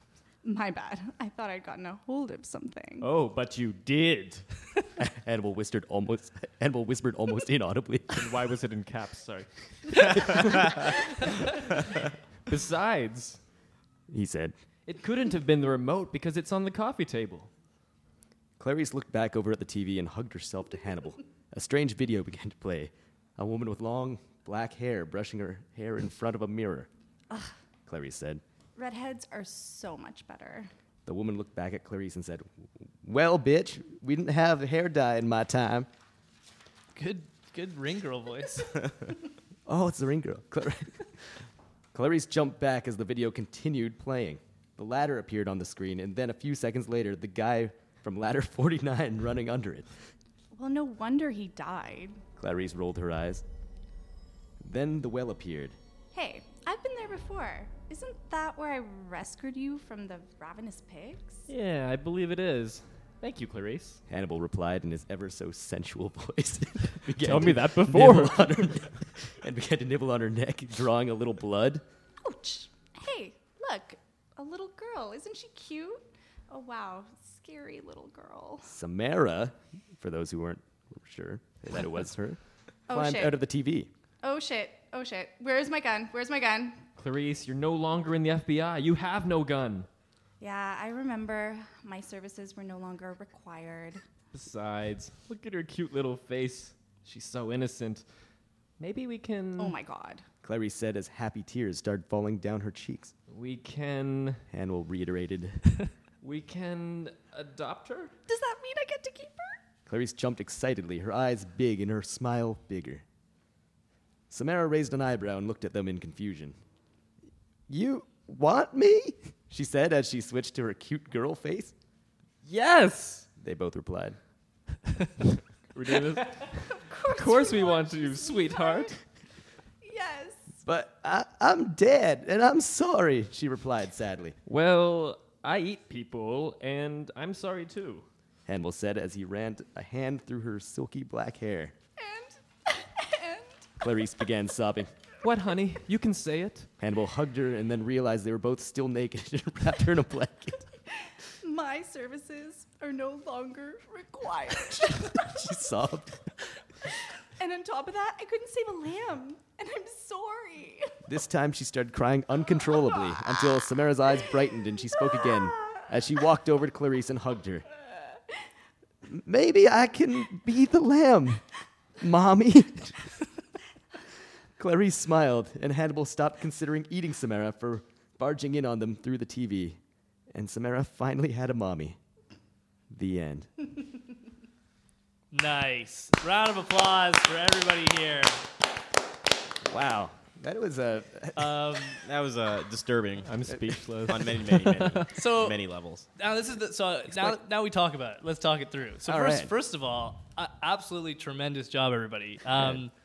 My bad. I thought I'd gotten a hold of something. Oh, but you did. Hannibal whispered almost, Hannibal whispered almost inaudibly. And why was it in caps? Sorry. Besides, He said, it couldn't have been the remote because it's on the coffee table. Clarice looked back over at the TV and hugged herself to Hannibal. A strange video began to play. A woman with long black hair brushing her hair in front of a mirror. Clarice said. Redheads are so much better. The woman looked back at Clarice and said, Well, bitch, we didn't have hair dye in my time. good, good ring girl voice. Oh, it's the ring girl. Clar- Clarice jumped back as the video continued playing. The ladder appeared on the screen, and then a few seconds later, the guy from ladder 49 running under it. Well, no wonder he died. Clarice rolled her eyes. Then the well appeared. Hey, I've been there before. Isn't that where I rescued you from the ravenous pigs? Yeah, I believe it is. Thank you, Clarice. Hannibal replied in his ever so sensual voice. Began Tell to me that nibble before. on her neck- and began to nibble on her neck, drawing a little blood. Ouch! Hey, look, a little girl. Isn't she cute? Oh, wow, scary little girl. Samara, for those who weren't sure that it was her, Oh, climbed shit. out of the TV. Oh, shit. Oh, shit. Where's my gun? Where's my gun? Clarice, you're no longer in the FBI. You have no gun. Yeah, I remember my services were no longer required. Besides, look at her cute little face. She's so innocent. Maybe we can. Oh my god. Clarice said as happy tears started falling down her cheeks. We can. Hannibal reiterated. We can adopt her? Does that mean I get to keep her? Clarice jumped excitedly, her eyes big and her smile bigger. Samara raised an eyebrow and looked at them in confusion. You want me? She said as she switched to her cute girl face. Yes! They both replied. We're doing this? Of course, of course we want you, sweetheart. Yes. But I, I'm dead and I'm sorry, she replied sadly. Well, I eat people, and I'm sorry too. Hannibal said as he ran a hand through her silky black hair. And and Clarice began sobbing. What, honey? You can say it. Hannibal hugged her and then realized they were both still naked and wrapped her in a blanket. my services are no longer required. She sobbed. and on top of that, I couldn't save a lamb. And I'm sorry. This time she started crying uncontrollably until Samara's eyes brightened and she spoke again as she walked over to Clarice and hugged her. maybe I can be the lamb, mommy. Clarice smiled, and Hannibal stopped considering eating Samara for barging in on them through the TV. And Samara finally had a mommy. The end. Nice. Round of applause for everybody here. Wow. That was a. Um, That was uh, disturbing I'm speechless. on many, many, many, so many levels. now this is the, so now now we talk about it. Let's talk it through. So All first, right. first of all, uh, absolutely tremendous job, everybody. Um,